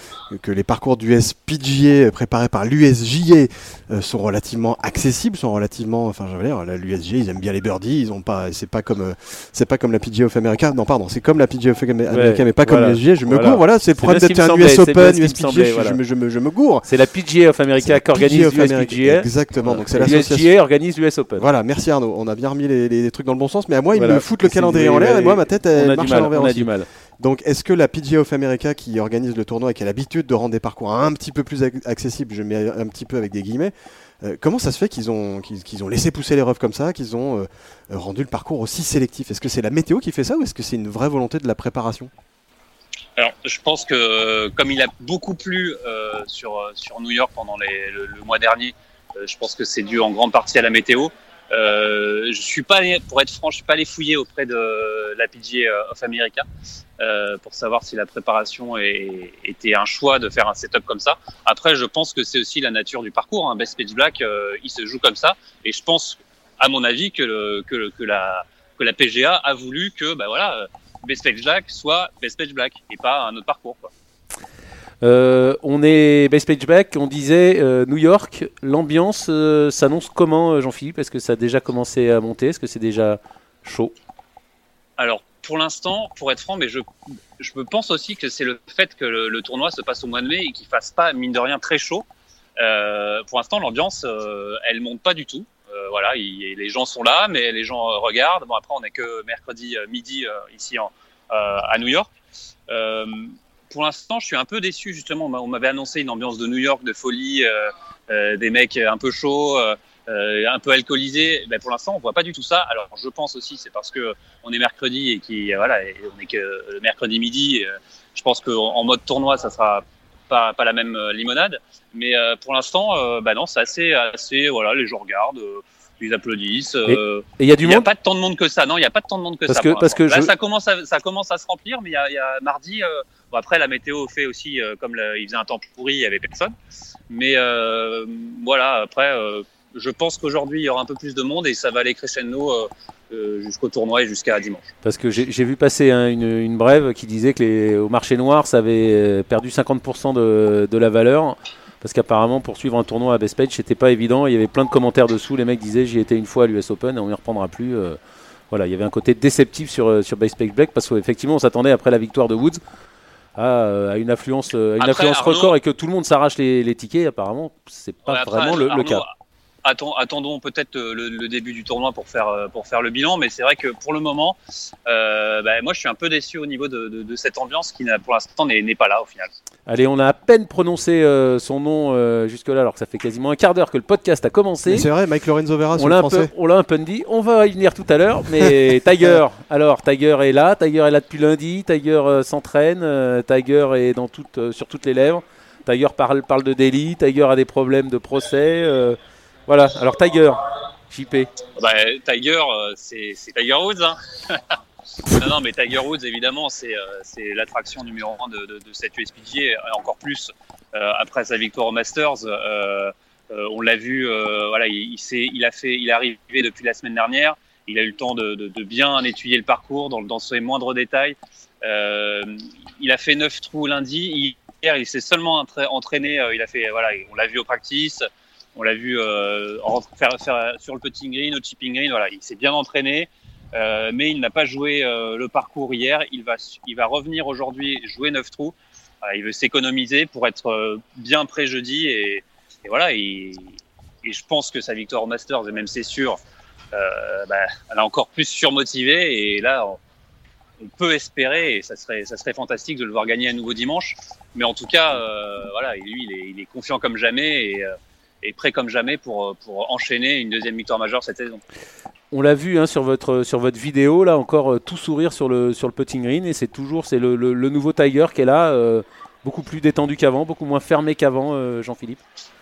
que les parcours du SPGA préparés par l'USJA euh, sont relativement accessibles, sont relativement, enfin, je veux dire, la- l'USGA, ils aiment bien les birdies, ils ont pas, c'est pas comme, euh, c'est pas comme la PGA of America, non, pardon, c'est comme la PGA of America, mais pas comme l'USGA. Je me voilà. gourre, voilà, c'est le problème d'être un US Open, USPGA, je, voilà. je me, je me, je me gourre. C'est la PGA of America la qui organise PGA of America. l'USPGA. Exactement, donc c'est l'association. L'USGA organise l'US Open. Voilà, merci Arnaud. On a bien remis les, trucs dans le bon sens, mais à moi, il Voilà. me fout le calendrier en l'air et moi, ma tête, elle marche à l'envers On a du mal. Donc, est-ce que la PGA of America qui organise le tournoi et qui a l'habitude de rendre des parcours un petit peu plus ac- accessibles, je mets un petit peu avec des guillemets, euh, comment ça se fait qu'ils ont, ont laissé pousser les refs comme ça, qu'ils ont euh, rendu le parcours aussi sélectif? Est-ce que c'est la météo qui fait ça ou est-ce que c'est une vraie volonté de la préparation? Alors, je pense que comme il a beaucoup plu euh, sur sur New York pendant le, mois dernier, je pense que c'est dû en grande partie à la météo. Euh, je suis pas allé, pour être franc, je suis pas allé fouiller auprès de la PGA of America euh, pour savoir si la préparation est- était un choix de faire un setup comme ça. Après, je pense que c'est aussi la nature du parcours. Hein. Best Page Black, euh, il se joue comme ça, et je pense, à mon avis, que le, que, le- que la que la PGA a voulu que, bah voilà, euh, Best Page Black soit Best Page Black et pas un autre parcours. Quoi. Euh, on est base page back, on disait euh, New York, l'ambiance euh, s'annonce comment Jean-Philippe? Est-ce que ça a déjà commencé à monter? Est-ce que c'est déjà chaud? Alors, pour l'instant, pour être franc, mais je, je pense aussi que c'est le fait que le, tournoi se passe au mois de mai et qu'il fasse pas, mine de rien, très chaud. Pour l'instant, l'ambiance, elle monte pas du tout. Voilà, il- les gens sont là, mais les gens regardent. Bon, après, on n'est que mercredi midi ici à New York. Pour l'instant, je suis un peu déçu, justement. On m'a- On m'avait annoncé une ambiance de New York, de folie, euh, euh, des mecs un peu chauds, euh, un peu alcoolisés. Ben, pour l'instant, on voit pas du tout ça. Alors, je pense aussi, c'est parce que on est mercredi et qui voilà, on est que le mercredi midi. Je pense qu'en en mode tournoi, ça sera pas, la même limonade. Mais pour l'instant, bah non, c'est assez, assez, voilà, les gens regardent, ils applaudissent. euh, Et il y a du il n'y a monde pas tant de monde que ça. Non, il n'y a pas tant de monde que Parce ça. que- parce que. Là, je- ça commence, à, ça commence à se remplir, mais il y a, y a mardi. euh, bon, après, la météo fait aussi, euh, comme le- il faisait un temps pourri, il y avait personne. Mais euh, voilà, après, je pense qu'aujourd'hui, il y aura un peu plus de monde et ça va aller crescendo jusqu'au tournoi et jusqu'à dimanche. Parce que j'ai vu passer hein, une, une brève qui disait que les, au marché noir, ça avait perdu 50% de, de la valeur. Parce qu'apparemment, pour suivre un tournoi à Best Page, c'était pas évident. Il y avait plein de commentaires dessous. Les mecs disaient J'y étais une fois à l'US Open et on n'y reprendra plus. Euh, voilà, il y avait un côté déceptif sur, euh, sur Best Page Black parce qu'effectivement, on s'attendait après la victoire de Woods une affluence, euh, une Après, affluence Arnaud- record et que tout le monde s'arrache les, les tickets, apparemment, c'est pas Ouais, après, vraiment le, cas. attend- attendons peut-être le, le début du tournoi pour faire, pour faire le bilan, mais c'est vrai que pour le moment, euh, bah, moi je suis un peu déçu au niveau de, de- de cette ambiance qui pour l'instant n'est pas là au final. Allez, on a à peine prononcé euh, son nom euh, jusque-là, alors que ça fait quasiment un quart d'heure que le podcast a commencé. C'est vrai, Mike Lorenzo Vera On l'a un peu, français. on l'a un peu dit. On va y venir tout à l'heure, mais Tiger. Alors Tiger est là. Tiger est là depuis lundi. Tiger euh, s'entraîne. euh, Tiger est dans toutes, euh, sur toutes les lèvres. Tiger parle, parle de délit. Tiger a des problèmes de procès. euh, voilà. Alors Tiger, JP. Bah, Tiger, c'est c'est Tiger Woods. Hein. non, non, mais Tiger Woods, évidemment, c'est euh, l'attraction numéro un de, de, de cette USPGA, encore plus euh, après sa victoire au Masters. euh, euh, on l'a vu, voilà, il, il, il a fait, il est arrivé depuis la semaine dernière. Il a eu le temps de, bien étudier le parcours dans, ses moindres détails. Il a fait neuf trous lundi. Hier, il s'est seulement entra- entraîné. il a fait, voilà, on l'a vu au practice. On l'a vu faire sur le putting green, au chipping green. Voilà, il s'est bien entraîné, euh, mais il n'a pas joué euh, le parcours hier. Il va, il va revenir aujourd'hui jouer neuf trous. Voilà, il veut s'économiser pour être euh, bien prêt jeudi et, voilà. Et, je pense que sa victoire au Masters, et même c'est sûr, euh, bah, elle a encore plus surmotivé. Et là, on, peut espérer, et ça serait, ça serait fantastique de le voir gagner à nouveau dimanche. Mais en tout cas, euh, voilà, lui, il est, il est confiant comme jamais et, euh, prêt comme jamais pour, pour enchaîner une deuxième victoire majeure cette saison. On l'a vu hein, sur votre sur votre vidéo là encore euh, tout sourire sur le sur le putting green et c'est toujours c'est le, le- le nouveau Tiger qui est là euh, beaucoup plus détendu qu'avant beaucoup moins fermé qu'avant euh, Jean-Philippe.